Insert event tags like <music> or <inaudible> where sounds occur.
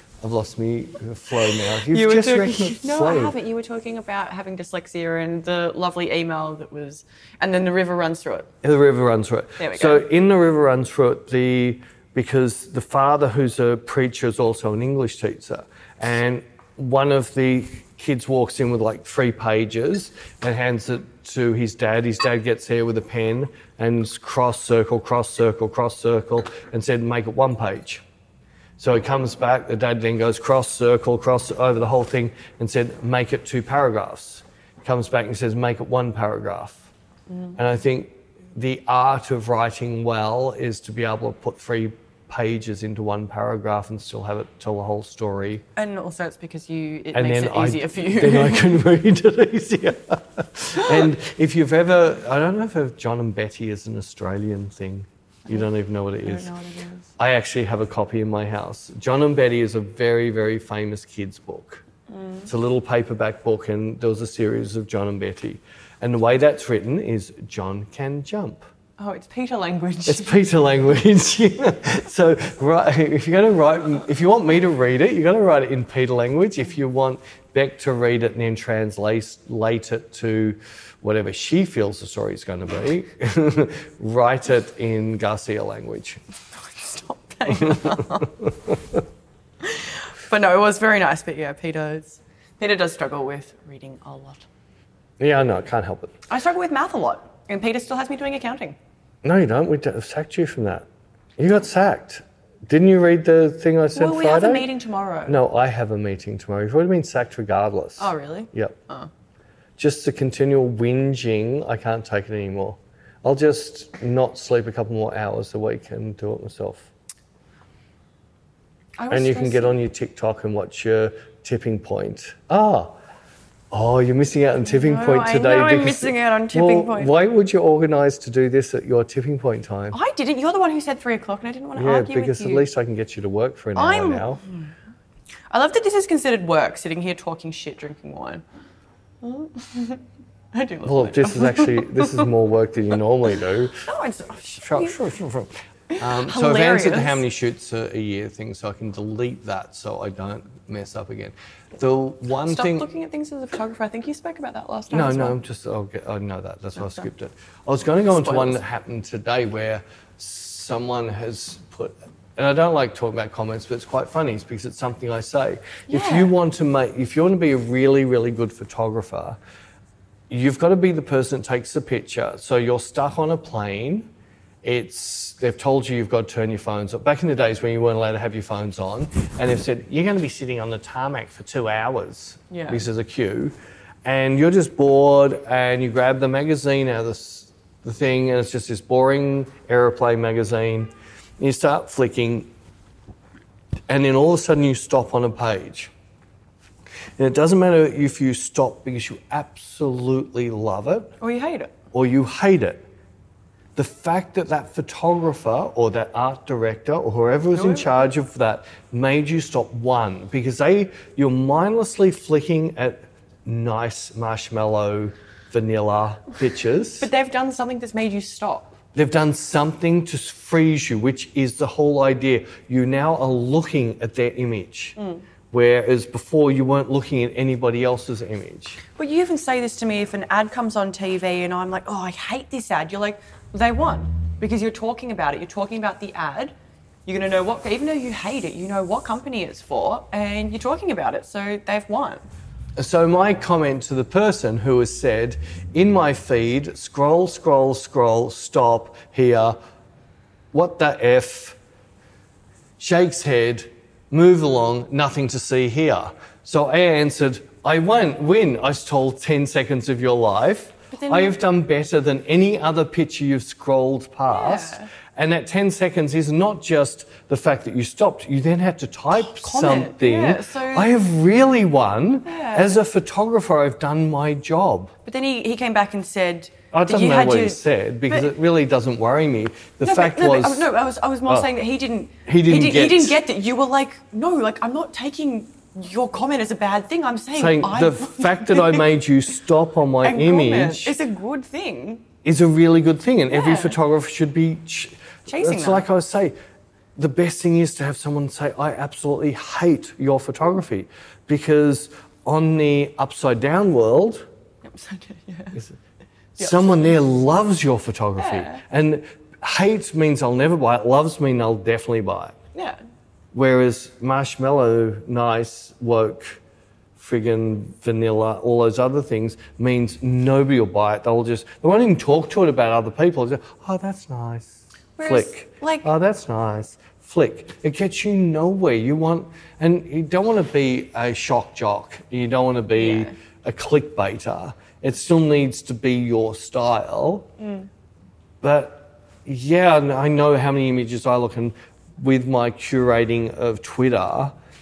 I've lost me flow now. You've You were just talking- wrecked <laughs> my no, I flow. haven't. You were talking about having dyslexia and the lovely email that was, and then the river runs through it. The river runs through it. There we so go. in the river runs through it, the because the father who's a preacher is also an English teacher, and one of the kids walks in with like three pages and hands it to his dad. His dad gets there with a pen and it's cross circle, cross circle, cross circle, and said, "Make it one page." So he comes back, the dad then goes cross, circle, cross over the whole thing and said, make it two paragraphs. Comes back and says, make it one paragraph. Mm. And I think the art of writing well is to be able to put three pages into one paragraph and still have it tell the whole story. And also, it's because you. It And makes then it easier I, for you. <laughs> <laughs> Then I can read it easier. and if you've ever, I don't know if a John and Betty is an Australian thing. You don't even know what it I is. don't know what it is. I actually have a copy in my house. John and Betty is a very, very famous kids' book. It's a little paperback book, and there was a series of John and Betty. And the way that's written is John can jump. Oh, it's Peter language. <laughs> It's Peter language. <laughs> yeah. so right, if you're going to write, if you want me to read it, you're going to write it in Peter language. If you want Beck to read it and then translate late it to whatever she feels the story is going to be, <laughs> write it in Garcia language. Stop that. <laughs> but no, it was very nice. But yeah, Peter's Peter does struggle with reading a lot. Yeah, I know. I can't help it. I struggle with math a lot, and Peter still has me doing accounting. No, you don't. We d- sacked you from that. You got sacked. Didn't you read the thing I said well, we Friday? have a meeting tomorrow. No, I have a meeting tomorrow. You've already been sacked regardless. Oh, really? Yep. Just the continual whinging, I can't take it anymore. I'll just not sleep a couple more hours a week and do it myself. I was And you can stressed- get on your TikTok and watch your tipping point. Ah, Oh, you're missing out on tipping No, point I today. know I'm because- missing out on tipping Well, point. Why would you organise to do this at your tipping point time? I didn't. You're the one who said three o'clock, and I didn't want to yeah, argue because with at you. least I can get you to work for an hour I'm- now. I love that this is considered work, sitting here talking shit, drinking wine. <laughs> I do love Well, my this is actually this is more work than you normally do. job. No, it's- Sure, sure, sure, sure. Um, so I've answered the how Hilarious. many shoots a, a year thing, so I can delete that, so I don't mess up again. The one Stop thing. looking at things as a photographer. I think you spoke about that last time. No, as no, well. I'm just. I'll get, I know that. That's why I skipped it. I was going to go into one Spoilers. that happened today where someone has put, and I don't like talking about comments, but it's quite funny. It's because it's something I say. If Yeah. you want to make, if you want to be a really, really good photographer, you've got to be the person that takes the picture. So you're stuck on a plane. It's they've told you you've got to turn your phones off. Back in the days when you weren't allowed to have your phones on, and they've said you're going to be sitting on the tarmac for two hours Yeah. because there's a queue, and you're just bored, and you grab the magazine out of the, s- the thing, and it's just this boring aeroplane magazine. And you start flicking, and then all of a sudden you stop on a page. And it doesn't matter if you stop because you absolutely love it Or you hate it. or you hate it. The fact that that photographer or that art director or whoever was in Whoever. charge of that made you stop one because they you're mindlessly flicking at nice marshmallow vanilla pictures. But they've done something that's made you stop. They've done something to freeze you, which is the whole idea. You now are looking at their image, whereas before you weren't looking at anybody else's image. But you even say this to me if an ad comes on TV and I'm like, oh, I hate this ad. You're like, they won because you're talking about it. You're talking about the ad. You're going to know what, even though you hate it, you know what company it's for and you're talking about it. So they've won. So, my comment to the person who has said, in my feed, scroll, scroll, scroll, stop here, what the F, shakes head, move along, nothing to see here. So, I answered, I won't win. I stole 10 seconds of your life. But then- I have done better than any other picture you've scrolled past. Yeah. And that 10 seconds is not just the fact that you stopped, you then had to type Comment, something. yeah, so- I have really won. Yeah. As a photographer, I've done my job. But then he, he came back and said, I that don't you know had what to, he said because but- it really doesn't worry me. No, The but- fact no, but- was, I was- no, I was, I was more Oh. saying that he didn't. He didn't he, did, get- he didn't get that. You were like, no, like I'm not taking your comment as a bad thing. I'm saying, saying I the want <laughs> fact that I made you stop on my and comment image is a good thing. <laughs> is a really good thing, and every Yeah. photographer should be ch- Chasing It's that. like I was say, the best thing is to have someone say, "I absolutely hate your photography," because on the upside down world, yeah. someone there loves your photography, Yeah. and hate means I'll never buy it. Loves mean I'll definitely buy it. Yeah. Whereas marshmallow, nice, woke, friggin' vanilla, all those other things means nobody will buy it. They'll just, they won't even talk to it about other people. They'll Just, oh, that's nice. Whereas, Flick. like- oh, that's nice. Flick. It gets you nowhere. You want, and you don't want to be a shock jock. You don't want to be Yeah. a clickbaiter. It still needs to be your style. But yeah, and I know how many images I look, and with my curating of Twitter,